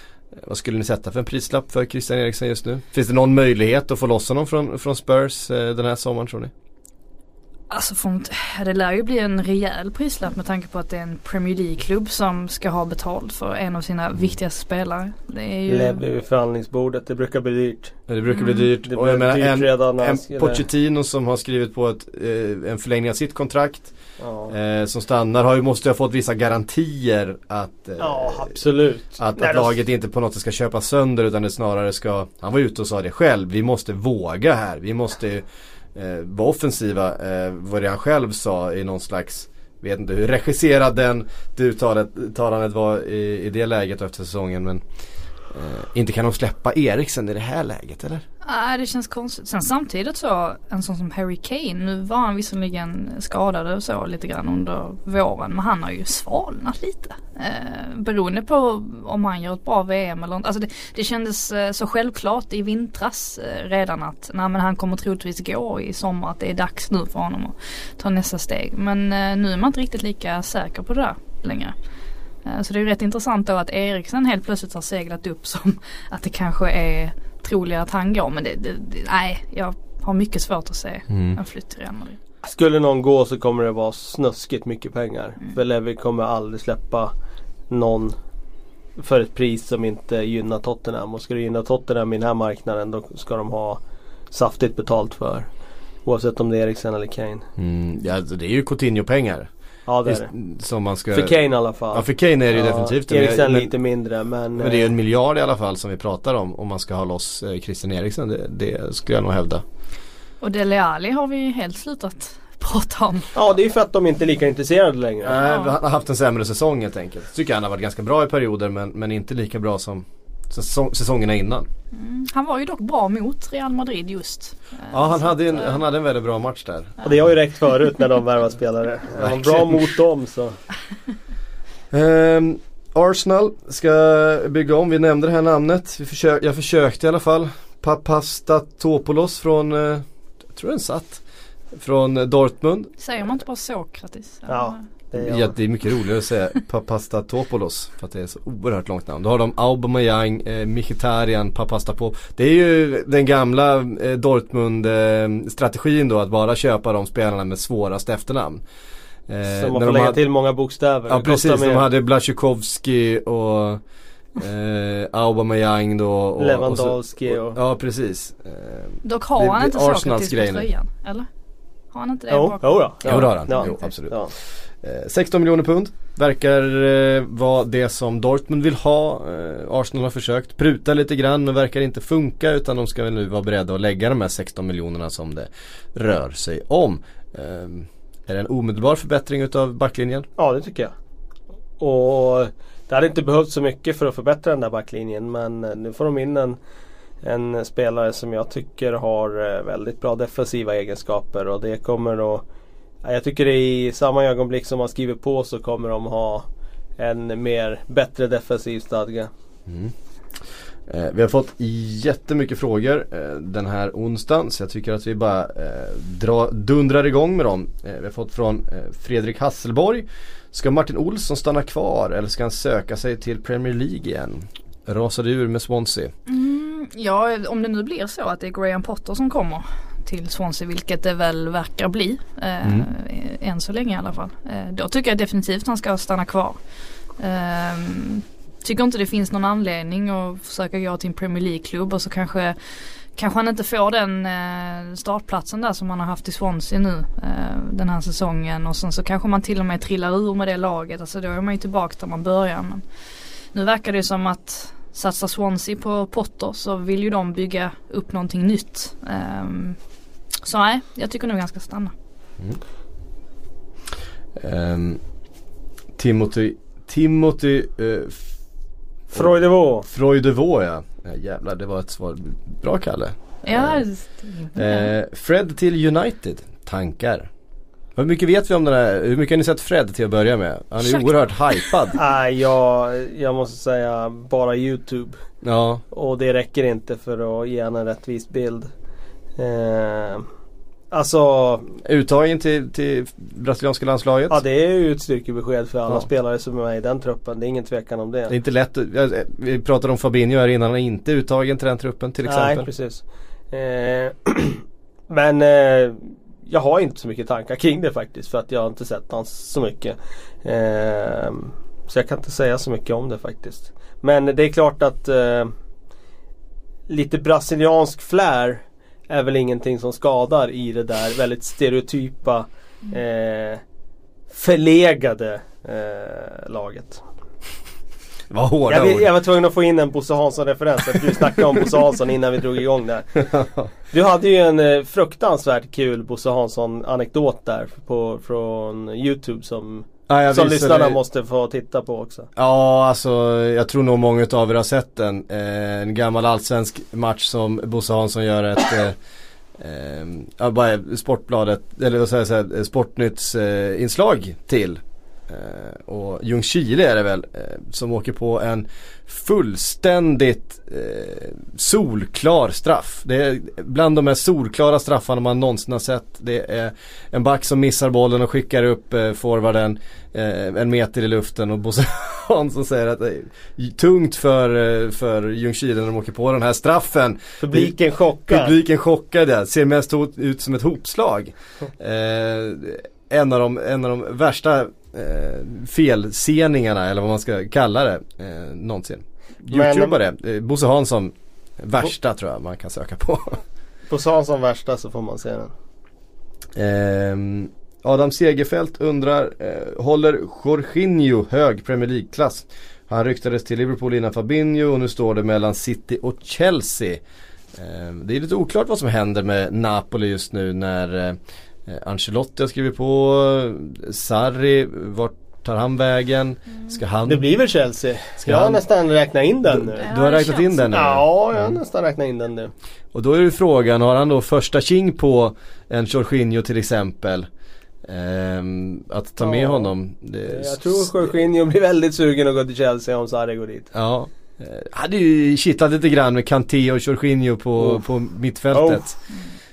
Eh, Vad skulle ni sätta för en prislapp för Christian Eriksen just nu? Finns det någon möjlighet att få loss honom från, från Spurs eh, den här sommaren tror ni? Alltså inte, det lär ju bli en rejäl prislapp med tanke på att det är en Premier League-klubb som ska ha betalt för en av sina viktigaste spelare. Det är ju... Levde vid förhandlingsbordet, det brukar bli dyrt. Det brukar bli Mm. dyrt. Det Och jag menar, en, en Pochettino som har skrivit på ett, eh, en förlängning av sitt kontrakt. Ja, Eh, som stannar har ju, måste ha fått vissa garantier att, eh, ja absolut. Att, att laget inte på något sätt ska köpa sönder utan det snarare ska Han var ute och sa det själv Vi måste våga här Vi måste eh, vara offensiva eh, Vad det han själv sa i någon slags Vet inte hur regisserad den det uttalandet var i, i det läget efter säsongen men eh, Inte kan de släppa Eriksen i det här läget eller? Nej det känns konstigt. Sen samtidigt så en sån som Harry Kane. Nu var han visserligen skadad och så lite grann under våren. Men han har ju svalnat lite. Eh, beroende på om han gör ett bra VM eller inte. Alltså det, det kändes eh, så självklart i vintras eh, redan att nej, men han kommer troligtvis gå i sommar. Att det är dags nu för honom att ta nästa steg. Men eh, nu är man inte riktigt lika säker på det där längre. Eh, Så det är ju rätt intressant då att Eriksen helt plötsligt har seglat upp som att det kanske är troligare att han går. Men det, det, det, nej, jag har mycket svårt att se en flytt till Real Madrid. Skulle någon gå så kommer det vara snuskigt mycket pengar. Mm. För Levi kommer aldrig släppa någon för ett pris som inte gynnar Tottenham. Och ska det gynna Tottenham i den här marknaden då ska de ha saftigt betalt för. Oavsett om det är Eriksen eller Kane. Mm, ja, alltså, det är ju Coutinho-pengar Ja det är Just- det. Som man ska För Kane i alla fall. Ja för Kane är det ju Ja, definitivt Eriksen men, lite mindre men... men det är ju en eh, miljard i alla fall som vi pratar om Om man ska ha loss eh, Christian Eriksen det, det skulle jag nog hävda Och Dele Alli har vi helt slutat prata om. Ja det är ju för att de inte är lika intresserade längre. Nej, han har haft en sämre säsong helt enkelt. Tycker han har varit ganska bra i perioder men, men inte lika bra som säsong, säsongerna innan. Mm, han var ju dock bra mot Real Madrid just. Ja han hade, en, han hade en väldigt bra match där. Och det har ju räckt förut när de värvar spelare. De var bra mot dem så. Ehm, Arsenal ska bygga om, vi nämnde det här namnet. Vi försök, jag försökte i alla fall. Papastatopoulos från, eh, jag tror den satt. Från Dortmund. Säger man inte bara Sokratis? Ja. Det är Ja, det är mycket roligare att säga Papastatopoulos för att det är så oerhört långt namn. Då har de Aubameyang, eh, Mkhitaryan, Papastapop. Det är ju den gamla eh, Dortmund eh, då att bara köpa de spelarna med svårast efternamn. Eh, Som man får lägga hade- till många bokstäver. Ja precis, de hade Blasjukovski och eh, Aubameyang då och, Lewandowski och, så, och- Ja precis. Eh, Dock har Det- han inte Sokratis på tröjan, eller? Har han inte det Jo, bakom? jo, ja. Jo, det har han. Ja. Jo, absolut. Ja. Eh, 16 miljoner pund verkar eh, vara det som Dortmund vill ha. Eh, Arsenal har försökt pruta lite grann men verkar inte funka utan de ska väl nu vara beredda att lägga de här 16 miljonerna som det rör sig om. Eh, är det en omedelbar förbättring utav backlinjen? Ja det tycker jag. Och det hade inte behövt så mycket för att förbättra den där backlinjen men nu får de in en, en spelare som jag tycker har eh, väldigt bra defensiva egenskaper och det kommer att jag tycker i samma ögonblick som man skriver på så kommer de ha en mer bättre defensiv stadga. Eh, vi har fått jättemycket frågor eh, den här onsdagen så jag tycker att vi bara eh, dra, dundrar igång med dem. Eh, vi har fått från eh, Fredrik Hasselborg. Ska Martin Olsson stanna kvar eller ska han söka sig till Premier League igen? Rasade ur med Swansea. Mm, ja, om det nu blir så att det är Graham Potter som kommer till Swansea, vilket det väl verkar bli. Eh, Mm. Än så länge i alla fall. Eh, då tycker jag definitivt han ska stanna kvar. Eh, tycker inte det finns någon anledning att försöka gå till en Premier League-klubb och så kanske Kanske han inte får den eh, startplatsen där som han har haft i Swansea nu eh, den här säsongen och sen så kanske man till och med trillar ur med det laget. Alltså då är man ju tillbaka där man börjar. Men nu verkar det som att satsar Swansea på Potter så vill ju de bygga upp någonting nytt. Ehm, så nej, jag tycker nog han ska stanna. Ehm, Timothy, Timothy eh, Freudevaux. Freudevaux ja. ja. Jävlar det var ett svar. Bra Kalle. Ja, Eh, Fred till United. Tankar? Hur mycket vet vi om den här, hur mycket har ni sett Fred till att börja med? Han är ju oerhört hypad. Nej, jag, jag måste säga bara Youtube. Ja, Och det räcker inte för att ge en en rättvis bild. Eh, alltså, uttagen till, till brasilianska landslaget. ja det är ju ett styrkebesked för alla Ja. spelare som är med i den truppen. Det är ingen tvekan om det. Det är inte lätt, vi pratade om Fabinho här innan, han är inte uttagen till den truppen till exempel. Nej, precis. Eh, men eh, jag har inte så mycket tankar kring det faktiskt. För att jag har inte sett hans så mycket. Eh, så jag kan inte säga så mycket om det faktiskt. Men det är klart att eh, lite brasiliansk flair är väl ingenting som skadar i det där väldigt stereotypa eh, förlegade eh, laget. Vad hårda Jag, ord. jag var tvungen att få in en Bosse Hansson-referens. Att du snackade om Bosse Hansson innan vi drog igång där. Du hade ju en eh, fruktansvärt kul Bosse Hansson-anekdot där på, från Youtube som, Ja, som lyssnarna måste få titta på också. Ja, alltså jag tror nog många av er har sett den. Eh, en gammal allsvensk match som Bosse Hansson gör ett eh, eh, bara Sportbladet, eller vad säger jag, Sportnytts eh, inslag till. Eh, och Ljungskile är det väl eh, som åker på en fullständigt eh, solklar straff. Det är bland de mest solklara straffarna man någonsin har sett. Det är en back som missar bollen och skickar upp eh, forwarden eh, en meter i luften och Bosse Hansson säger att det är tungt för, eh, för Ljungskile när de åker på den här straffen. Publiken chockar. Publiken chockade, ser mest ut som ett hopslag. Eh, en, av de, en av de värsta eh, felseningarna eller vad man ska kalla det eh, någonsin. Youtubare, eh, Bosse Hansson, värsta tror jag man kan söka på. Bosse Hansson värsta så får man se den. Ehm, Adam Segerfält undrar, eh, håller Jorginho hög Premier League-klass? Han ryktades till Liverpool innan Fabinho och nu står det mellan City och Chelsea. Ehm, det är lite oklart vad som händer med Napoli just nu när eh, Ancelotti har skrivit på, Sarri, vart tar han vägen? Ska han? Det blir väl Chelsea. Ska jag har han- nästan räknat in den nu. Du har det räknat in den nu? Ja, jag har nästan räknat in den nu. Och då är ju frågan, har han då första king på en Jorginho till exempel? Ehm, att ta med Ja. honom? Det, Jag tror Jorginho blir väldigt sugen att gå till Chelsea om Sarri går dit. Ja. Eh, hade ju kittlat lite grann med Kanté och Jorginho på, Oh. på mittfältet.